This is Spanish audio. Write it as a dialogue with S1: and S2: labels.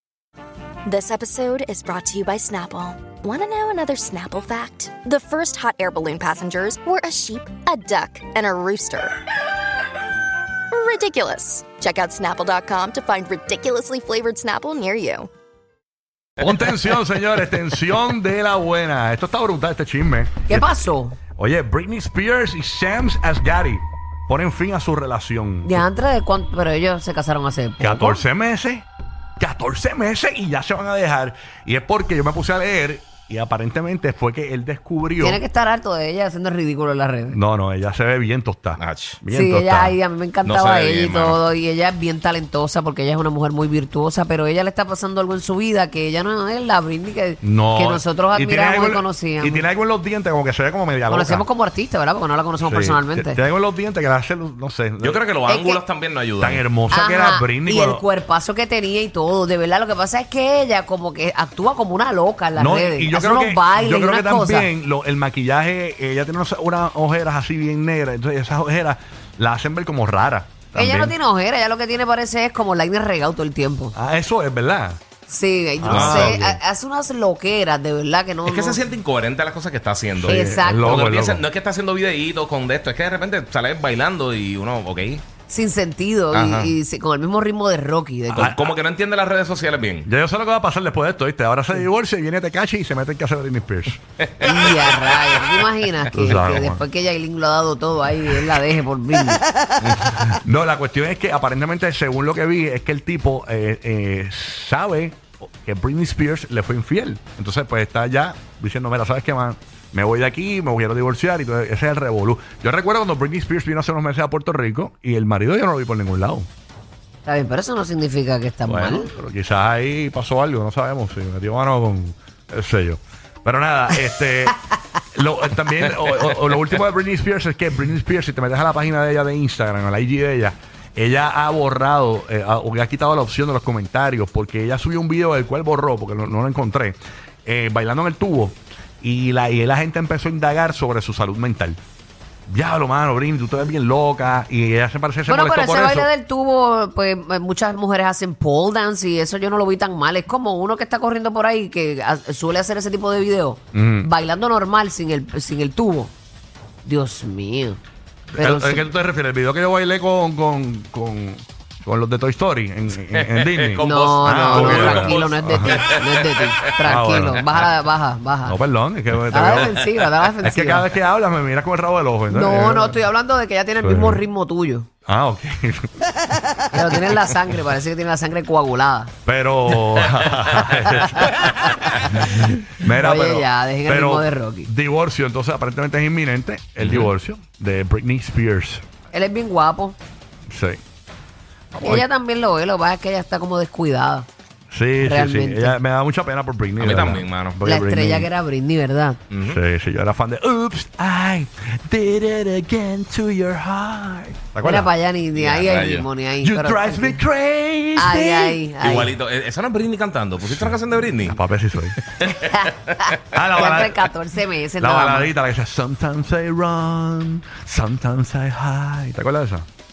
S1: This episode is brought to you by Snapple. Want to know another Snapple fact? The first hot air balloon passengers were a sheep, a duck, and a rooster. Ridiculous. Check out snapple.com to find ridiculously flavored Snapple near you.
S2: Pon tensión, señores, tensión de la buena. Esto está brutal, este chisme.
S3: ¿Qué pasó?
S2: Oye, Britney Spears y Shams Asghari ponen fin a su relación.
S3: Diantre de cuánto, pero ellos se casaron hace poco.
S2: 14 meses, 14 meses y ya se van a dejar. Y es porque yo me puse a leer y aparentemente fue que él descubrió...
S3: Tiene que estar harto de ella haciendo el ridículo en las redes.
S2: No, no, ella se ve bien tostada.
S4: Ach.
S2: Bien
S3: sí, ella
S2: tostada.
S3: ahí, a mí me
S4: No se
S3: encantaba
S4: ve
S3: ella y
S4: bien, mano.
S3: todo, y ella es bien talentosa porque ella es una mujer muy virtuosa, pero ella le está pasando algo en su vida que ella no es la Britney que,
S2: No.
S3: que nosotros
S2: Y tiene algo
S3: admiramos y,
S2: en-
S3: conocíamos.
S2: Y tiene algo en los dientes como que se ve como media loca.
S3: conocemos como artista, ¿verdad? Porque no la conocemos
S2: Sí,
S3: personalmente.
S2: Tiene algo en los dientes que la hace, no sé.
S4: Yo creo que los
S3: Es
S4: ángulos
S3: que-
S4: también no ayudan.
S2: Tan hermosa que
S3: Ajá,
S2: era Britney.
S3: y el
S2: cuando-
S3: cuerpazo que tenía y todo, de verdad, lo que pasa es que ella como que actúa como una loca en las redes,
S2: Y yo
S3: hace
S2: creo
S3: unos
S2: que,
S3: bailes
S2: yo
S3: y
S2: creo
S3: unas
S2: que
S3: cosas.
S2: también lo- el maquillaje, ella tiene unas, unas ojeras así bien negras, entonces esas ojeras la hacen ver como rara.
S3: Ella
S2: también.
S3: no tiene ojera, ella lo que tiene parece es como lightning regado todo el tiempo.
S2: Ah, eso es verdad.
S3: Sí, yo no
S2: Ah,
S3: sé,
S2: ok.
S3: ha- hace unas loqueras, de verdad que no.
S4: Es que
S3: no.
S4: se siente incoherente las cosas que está haciendo.
S3: Sí, Exacto.
S2: Es loco,
S4: Como que
S2: es
S4: piensa-
S2: loco.
S4: no es que está haciendo videitos con de esto, es que de repente sale bailando y uno, ok.
S3: Sin sentido
S4: Ajá.
S3: y, y si- con el mismo ritmo de Rocky. de-
S2: Ah.
S4: Co- como que no entiende las redes sociales bien.
S2: Ya yo sé lo que va a pasar después de esto, ¿viste? Ahora se divorcia y viene Tecachi y se mete en casa de Britney Spears.
S3: Y a rayos, ¿te imaginas que,
S2: Tú sabes,
S3: que
S2: Juan.
S3: después que Yailin lo ha dado todo ahí, él la deje por Britney?
S2: no, la cuestión es que aparentemente, según lo que vi, es que el tipo eh, eh, sabe que Britney Spears le fue infiel. Entonces, pues está ya diciendo, mira, ¿sabes qué, man? Me voy de aquí, me quiero divorciar y todo. Ese es el revolú. Yo recuerdo cuando Britney Spears vino hace unos meses a Puerto Rico y el marido yo no lo vi por ningún lado.
S3: Está bien, pero eso no significa que está
S2: Bueno,
S3: mal.
S2: pero quizás ahí pasó algo, no sabemos. Si metió mano con el sello. Pero nada, este. lo- también, o, o- o lo último de Britney Spears es que Britney Spears, si te metes a la página de ella de Instagram, a la IG de ella, ella ha borrado eh, ha- o ha quitado la opción de los comentarios porque ella subió un video del cual borró, porque no, no lo encontré, eh, bailando en el tubo. Y la, y la gente empezó a indagar sobre su salud mental. Diablo, mano, Britney, tú te ves bien loca. Y ella se parece que se
S3: Bueno,
S2: molestó
S3: pero ese
S2: por
S3: baile
S2: eso.
S3: del tubo, pues eh, muchas mujeres hacen pole dance y eso yo no lo vi tan mal. Es como uno que está corriendo por ahí que ha- suele hacer ese tipo de video, bailando normal sin el, sin el tubo. Dios mío. Pero
S2: ¿A a
S3: sí-
S2: qué tú te refieres? ¿El video que yo bailé con, con, con, con los de Toy Story en, en- en Disney?
S4: Con-
S3: No,
S4: vos.
S2: Ah,
S3: no,
S2: ok,
S3: no,
S2: ok.
S3: tranquilo, no es de ti, no es de ti.
S2: Ah,
S3: Tranquilo,
S2: bueno.
S3: baja, baja, baja.
S2: No, perdón. Es que, te
S3: Da la
S2: veo-
S3: defensiva, da la
S2: es que
S3: defensiva.
S2: cada vez que hablas me miras con el rabo del ojo. ¿no?
S3: No, no, estoy hablando de que ella tiene el
S2: Sí.
S3: mismo ritmo tuyo.
S2: Ah, ok.
S3: Pero tiene en la sangre, parece que tiene la sangre coagulada.
S2: Pero. Mira,
S3: Oye,
S2: pero,
S3: ya, dejen el
S2: pero
S3: ritmo de Rocky.
S2: Divorcio, entonces aparentemente es inminente el divorcio de Britney Spears.
S3: Él es bien guapo.
S2: Sí.
S3: Ella también lo ve, lo que pasa es que ella está como descuidada.
S2: Sí, sí, sí.
S3: Realmente.
S2: Ella- me da mucha pena por Britney.
S4: A mí
S2: de verdad.
S4: también, mano.
S2: Porque
S3: la estrella
S2: Britney-
S3: que era Britney, ¿verdad?
S2: Sí, sí, yo era fan de Oops, I did it again to your heart. ¿Te
S3: Mira para
S2: acuerdas?
S3: allá, ni, ni
S4: Ya,
S3: ahí, ahí
S4: rayo.
S3: mismo, ni ahí.
S2: You
S3: pero-
S2: drive me crazy.
S3: Ay, ay, ay.
S4: Igualito. Eh, Esa no es Britney cantando. ¿Pusiste una canción de Britney?
S2: Ah, papi, sí soy. ah, la,
S3: Ya
S2: bala-
S3: entre 14 meses
S2: la
S3: nada más.
S2: baladita la que dice Sometimes I run, sometimes I hide. ¿Te acuerdas de esa?